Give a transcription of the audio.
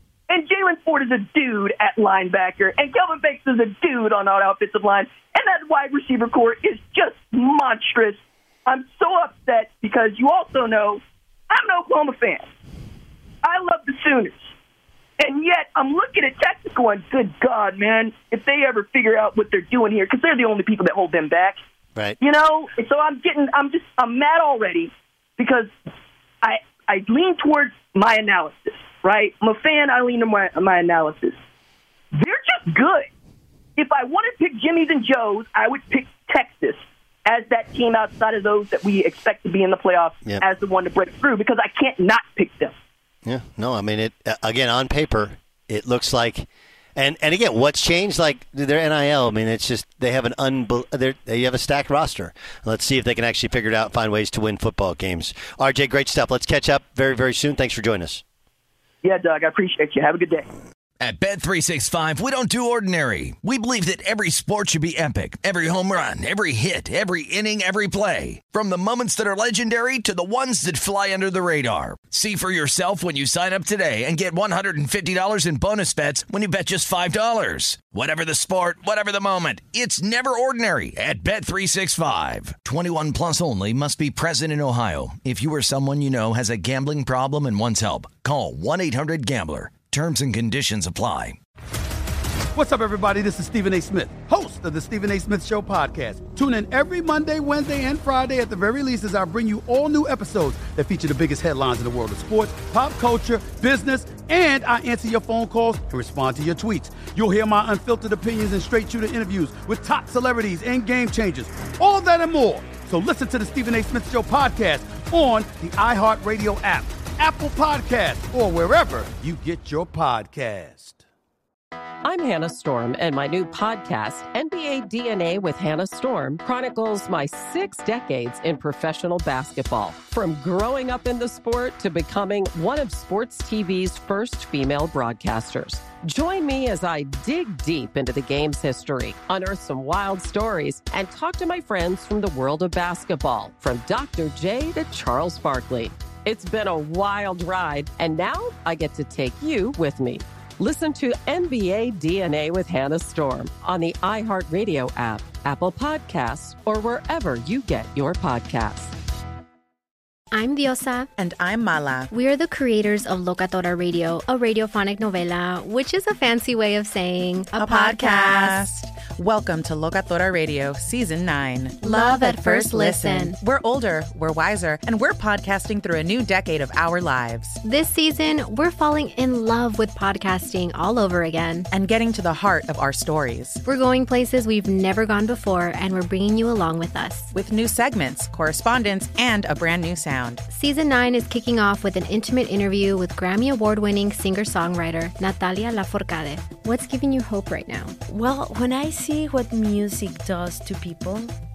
And Jaylan Ford is a dude at linebacker, and Kelvin Banks is a dude on our offensive line, and that wide receiver corps is just monstrous. I'm so upset because you also know I'm an Oklahoma fan. I love the Sooners. And yet, I'm looking at Texas going, good God, man, if they ever figure out what they're doing here, because they're the only people that hold them back. Right. You know? And so I'm getting, I'm just, I'm mad already because I, I lean towards my analysis, right? I'm a fan, I lean to my, my analysis. They're just good. If I want to pick Jimmy's and Joe's, I would pick Texas as that team outside of those that we expect to be in the playoffs Yep. as the one to break through because I can't not pick them. Yeah, no, I mean it uh, again on paper. It looks like, and and again, what's changed? Like their NIL. I mean, it's just they have an unbel- they're- have a stacked roster. Let's see if they can actually figure it out, find ways to win football games. RJ, great stuff. Let's catch up very very soon. Thanks for joining us. Yeah, Doug, I appreciate you. Have a good day. At Bet365, we don't do ordinary. We believe that every sport should be epic. Every home run, every hit, every inning, every play. From the moments that are legendary to the ones that fly under the radar. See for yourself when you sign up today and get $150 in bonus bets when you bet just $5. Whatever the sport, whatever the moment, it's never ordinary at Bet365. 21 plus only must be present in Ohio. If you or someone you know has a gambling problem and wants help, call 1-800-GAMBLER. Terms and conditions apply. What's up, everybody? This is Stephen A. Smith, host of the Stephen A. Smith Show podcast. Tune in every Monday, Wednesday, and Friday at the very least as I bring you all new episodes that feature the biggest headlines in the world of sports, pop culture, business, and I answer your phone calls and respond to your tweets. You'll hear my unfiltered opinions and straight shooter interviews with top celebrities and game changers. All that and more. So listen to the Stephen A. Smith Show podcast on the iHeartRadio app, Apple Podcast, or wherever you get your podcast. I'm Hannah Storm, and my new podcast, NBA DNA with Hannah Storm, chronicles my six decades in professional basketball. From growing up in the sport to becoming one of sports TV's first female broadcasters. Join me as I dig deep into the game's history, unearth some wild stories, and talk to my friends from the world of basketball, from Dr. J to Charles Barkley. It's been a wild ride, and now I get to take you with me. Listen to NBA DNA with Hannah Storm on the iHeartRadio app, Apple Podcasts, or wherever you get your podcasts. I'm Diosa. And I'm Mala. We are the creators of Locatora Radio, a radiophonic novela, which is a fancy way of saying a, a podcast. podcast. Welcome to Locatora Radio Season 9. Love at First Listen. We're older, we're wiser, and we're podcasting through a new decade of our lives. This season, we're falling in love with podcasting all over again and getting to the heart of our stories. We're going places we've never gone before, and we're bringing you along with us. With new segments, correspondence, and a brand new sound. Season 9 is kicking off with an intimate interview with Grammy Award winning singer songwriter Natalia Lafourcade. What's giving you hope right now? Well, when I see what music does to people,